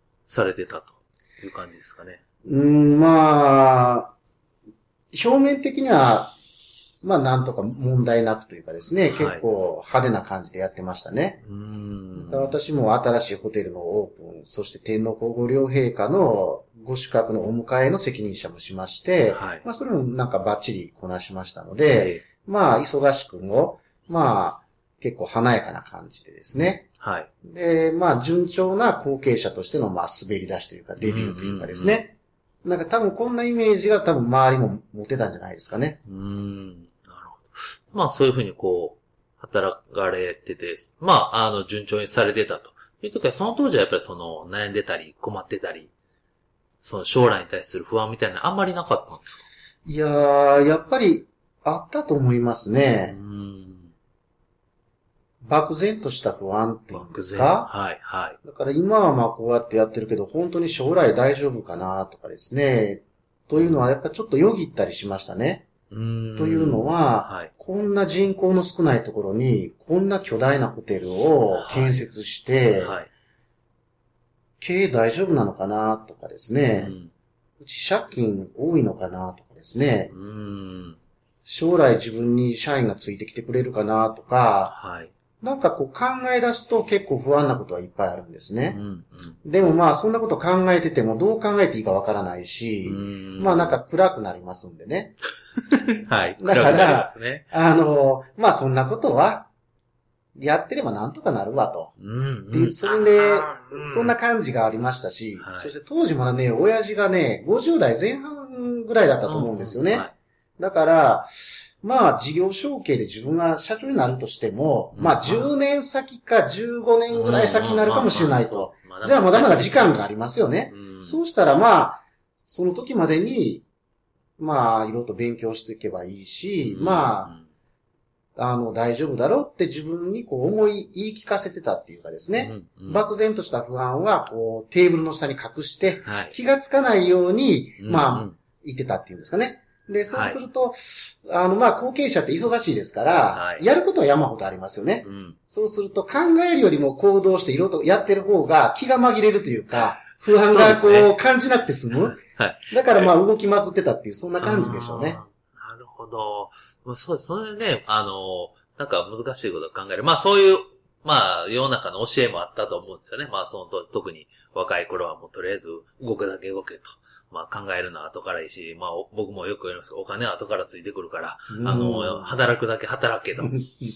されてたという感じですかね。うん、まあ、表面的には、まあ、なんとか問題なくというかですね、結構派手な感じでやってましたね。私も新しいホテルのオープン、そして天皇皇后両陛下のご宿泊のお迎えの責任者もしまして、はい、まあ、それもなんかバッチリこなしましたので、まあ、忙しくも、まあ、結構華やかな感じでですね。はい。で、まあ、順調な後継者としての、まあ、滑り出しというか、デビューというかですね。なんか多分こんなイメージが多分周りも持てたんじゃないですかね。うん。まあそういうふうにこう、働かれてて、まあ、あの、順調にされてたと。いう時は、その当時はやっぱりその、悩んでたり、困ってたり、その将来に対する不安みたいなあんまりなかったんですか？いやー、やっぱり、あったと思いますね。うん。漠然とした不安っていうんですか？はい、はい。だから今はまあこうやってやってるけど、本当に将来大丈夫かなとかですね。というのはやっぱちょっとよぎったりしましたね。というのは、はい、こんな人口の少ないところに、こんな巨大なホテルを建設して、はい。はい、経営大丈夫なのかなとかですね、うん、うち借金多いのかなとかですね、将来自分に社員がついてきてくれるかなとか、はい、なんかこう考え出すと結構不安なことはいっぱいあるんですね。うんうん、でもまあそんなこと考えててもどう考えていいかわからないし、まあなんか暗くなりますんでね。はい。だから、ね、あの、まあそんなことは、やってればなんとかなるわと。うんうん、っていう、それで、そんな感じがありましたし、はい、そして当時まだね、親父がね、50代前半ぐらいだったと思うんですよね。うんはい、だから、まあ、事業承継で自分が社長になるとしても、まあ、10年先か15年ぐらい先になるかもしれないと。じゃあまだまだ時間がありますよね。うん、そうしたらまあ、その時までに、まあ、いろいろと勉強していけばいいし、うん、まあ、あの、大丈夫だろうって自分にこう思い、言い聞かせてたっていうかですね、漠然とした不安は、こう、テーブルの下に隠して、はい、気がつかないように、まあ、言ってたっていうんですかね。で、そうすると、はい、あの、まあ、後継者って忙しいですから、はい、やることは山ほどありますよね。うん、そうすると、考えるよりも行動していろいろとやってる方が気が紛れるというか、不安がこう、感じなくて済む。はい。だからまあ、動きまくってたっていう、そんな感じでしょうね。なるほど。まあ、そうです。それでね、あの、なんか難しいことを考える。まあ、そういう、まあ、世の中の教えもあったと思うんですよね。まあ、その当時、特に若い頃はもうとりあえず動くだけ動けと。まあ考えるのは後からいいし、まあ僕もよく言いますけど、お金は後からついてくるから、あの、働くだけ働けと。